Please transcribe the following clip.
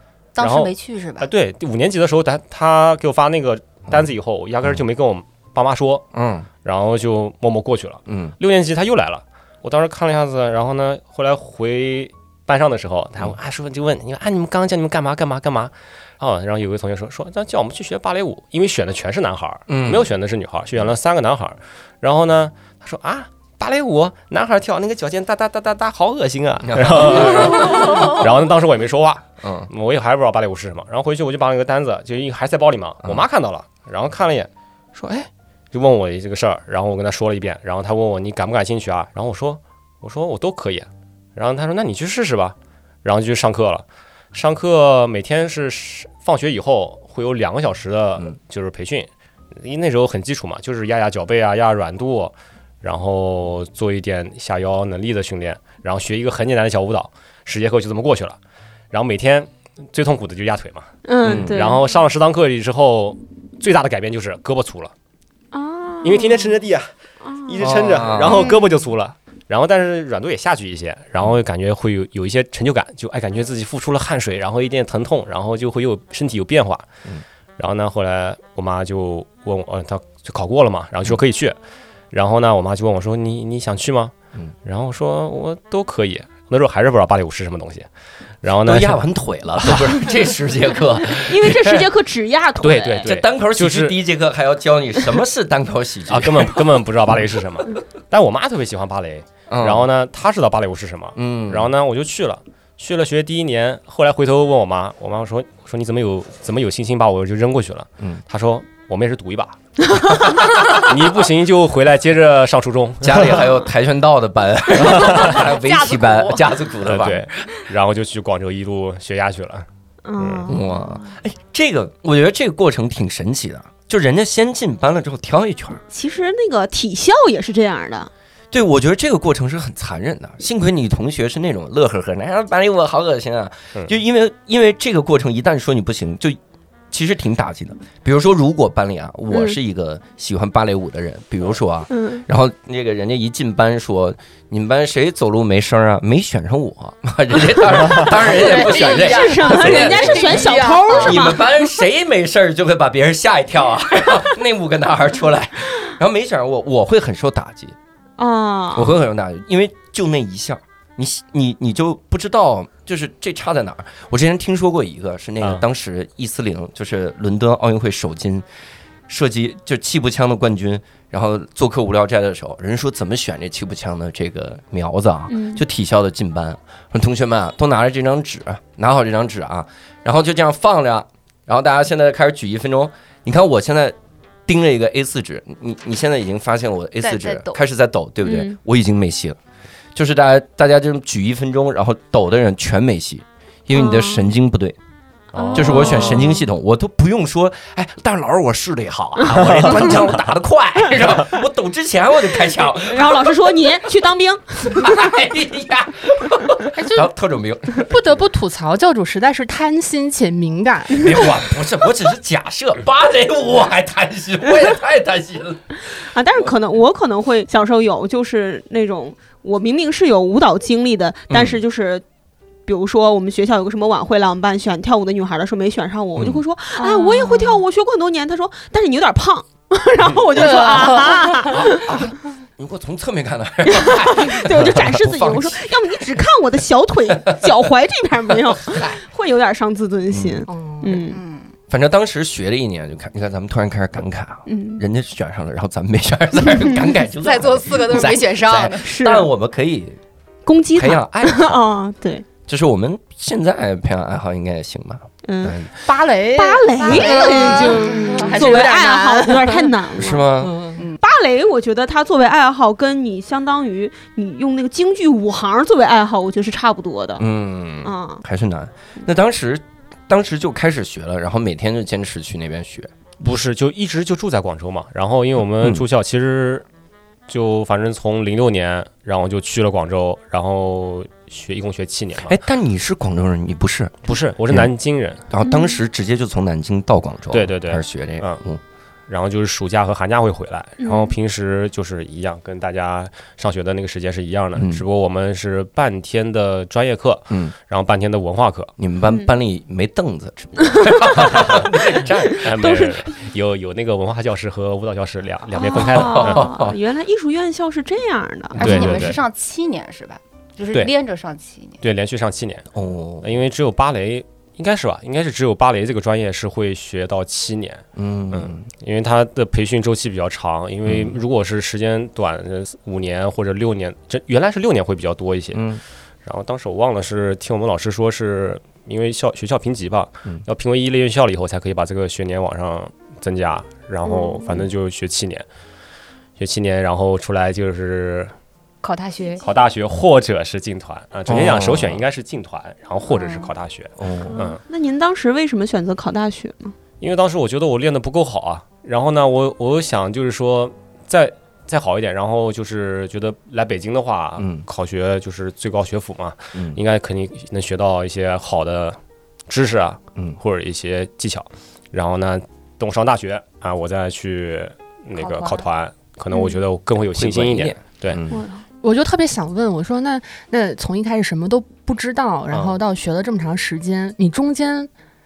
当然时后没去是吧啊，？对，五年级的时候他他给我发那个单子以后，我压根儿就没跟我爸妈说，嗯然后就默默过去了。嗯，六年级他又来了，我当时看了一下子，然后呢，后来回班上的时候，他啊师傅就问你们啊，你们刚刚叫你们干嘛干嘛干嘛？哦，然后有个同学说说，那叫我们去学芭蕾舞，因为选的全是男孩儿，嗯没有选的是女孩儿，选了三个男孩儿。然后呢，他说啊，芭蕾舞男孩儿跳那个脚尖哒哒哒哒哒，好恶心啊！然后，然后呢，当时我也没说话，嗯，我也还不知道芭蕾舞是什么。然后回去我就把那个单子就一还在包里嘛，我妈看到了，然后看了一眼，说哎，就问我这个事儿，然后我跟她说了一遍，然后她问我你感不感兴趣啊？然后我说我说我都可以，然后她说那你去试试吧，然后就去上课了。上课每天是十放学以后会有两个小时的嗯，就是培训，因为那时候很基础嘛，就是压压脚背啊，压压软度，然后做一点下腰能力的训练，然后学一个很简单的小舞蹈，十节课就这么过去了。然后每天最痛苦的就是压腿嘛。嗯，对。然后上了食堂课之后，最大的改变就是胳膊粗了，啊，因为天天撑着地啊，啊一直撑着啊，然后胳膊就粗了。然后，但是软度也下去一些，然后感觉会有有一些成就感，就哎感觉自己付出了汗水，然后一点疼痛，然后就会有身体有变化。嗯然后呢，后来我妈就问我，呃，她就考过了嘛，然后就说可以去。然后呢，我妈就问我说：“你你想去吗嗯？”然后我说：“我都可以。”那时候还是不知道芭蕾舞是什么东西。然后嗯都呢，压完腿了，是不是？这十节 课，因 为这十节课只压腿，对对这单口喜就剧是第一节课还要教你什么是单口喜剧啊，根本根本不知道芭蕾是什么。但我妈特别喜欢芭蕾，嗯然后呢，她知道芭蕾舞是什么，嗯，然后呢，我就去了。去了学第一年，后来回头问我妈，我妈说说你怎么有怎么有信心把我就扔过去了？嗯，她说我们也是赌一把， 你不行就回来接着上初中。家里还有跆拳道的 班，还有围棋班、架子鼓的呃，班。对，然后就去广州一路学鸭去了。嗯，哇，哎，这个我觉得这个过程挺神奇的，就人家先进班了之后挑一圈儿。其实那个体校也是这样的，对，我觉得这个过程是很残忍的。幸亏你同学是那种乐呵呵的，哎呀，芭蕾舞好恶心啊！嗯就因为因为这个过程一旦说你不行，就其实挺打击的。比如说，如果班里啊，我嗯是一个喜欢芭蕾舞的人，比如说啊，嗯，然后那个人家一进班说：“你们班谁走路没声儿啊？没选上我。” 人家当然当然人家也不哎选这个。哎是 什么？人家是选小偷是你吗们？班谁没事儿就会把别人吓一跳 啊？然后那五个男孩儿出来，然后没想我我会很受打击，啊我，会很受打击，因为就那一下儿，你你你就不知道就是这差在哪儿。我之前听说过一个是那个嗯当时易思玲就是伦敦奥运会首金射击就气步枪的冠军，然后做客无聊斋的时候，人说怎么选这气步枪的这个苗子啊？嗯就体校的进班，说同学们啊，都拿着这张纸，拿好这张纸啊，然后就这样放着，然后大家现在开始举一分钟。你看我现在盯着一个 A 4纸，你你现在已经发现我 A 在4在纸抖开始在抖，对不对？嗯我已经没戏了，就是大家大家这种举一分钟，然后抖的人全没戏。因为你的哦神经不对，哦就是我选神经系统，我都不用说，哎，但是老师我视力好啊，我这端枪我打得快，是吧？我抖之前我就开枪， 然后老师说您去当兵，哎呀，哎，就然后特种兵不得不吐槽教主实在是贪心且敏感。别管，啊不是，我只是假 设。芭蕾舞我还贪心，我也太贪心了。啊，但是可能我可能会小时候有，就是那种我明明是有舞蹈经历的，嗯但是就是。比如说，我们学校有个什么晚会来我们班选跳舞的女孩的时候没选上嗯我，我就会说：“呃哎，我也会跳舞，我学过很多年。”她说：“但是你有点胖。”然后我就说：“啊，你给我从侧面看的，对，我就展示自己。不放我说，要么你只看我的小腿、脚踝这边 没有，会有点伤自尊心。嗯，嗯嗯，反正当时学了一年，就看，你看咱们突然开始感慨啊，嗯，人家选上了，然后咱们没选上， 在这儿感慨就在座四个都是没选上的，是但我们可以攻击培他养爱 好，啊，对，就是我们现在培养爱好应该也行吧？嗯，芭蕾，芭蕾嗯嗯还是作有为点爱好有难。点太难 了。是吗？嗯，芭蕾，我觉得它作为爱好，跟你相当于你用那个京剧五行作为爱好，我觉得是差不多的。嗯，啊，还是难。那当时，当时就开始学了，然后每天就坚持去那边学。不是，就一直就住在广州嘛。然后因为我们住校，其实就反正从零六年，然后就去了广州，然后学一共学七年嘛。哎，但你是广州人，你不是？啊不是，我是南京人，然后当时直接就从南京到广州，对对对开始学这个，嗯，然后就是暑假和寒假会回来，嗯然后平时就是一样，跟大家上学的那个时间是一样的嗯，只不过我们是半天的专业课，嗯，然后半天的文化课，你们班嗯班里没凳子，只不过 这样都是有有那个文化教室和舞蹈教室两两边分开的。嗯 哦，原来艺术院校是这样的。而且你对对们对是上七年是吧？就是对连着上七年。对，连续上七年，哦，因为只有芭蕾，应该是吧？应该是只有芭蕾这个专业是会学到七年，嗯因为它的培训周期比较长。因为嗯如果是时间短，呃五年或者六年，这原来是六年会比较多一些。嗯然后当时我忘了是听我们老师说，是因为校学校评级吧，嗯要评为一类院校了以后，才可以把这个学年往上增加。然后嗯反正就学七年，学七年，然后出来就是考大学，考大学或者是进团啊。准确哦讲，首选应该是进团，然后或者是考大学。哦，嗯，那您当时为什么选择考大学呢？因为当时我觉得我练得不够好啊，然后呢，我我又想就是说再再好一点，然后就是觉得来北京的话，嗯考学就是最高学府嘛，嗯应该肯定能学到一些好的知识啊，嗯或者一些技巧。然后呢，等我上大学啊，我再去那个考团考团，可能我觉得我嗯更会有信心一点。对嗯我我就特别想问，我说那那呃从一开始什么都不知道，然后到学了这么长时间，你中间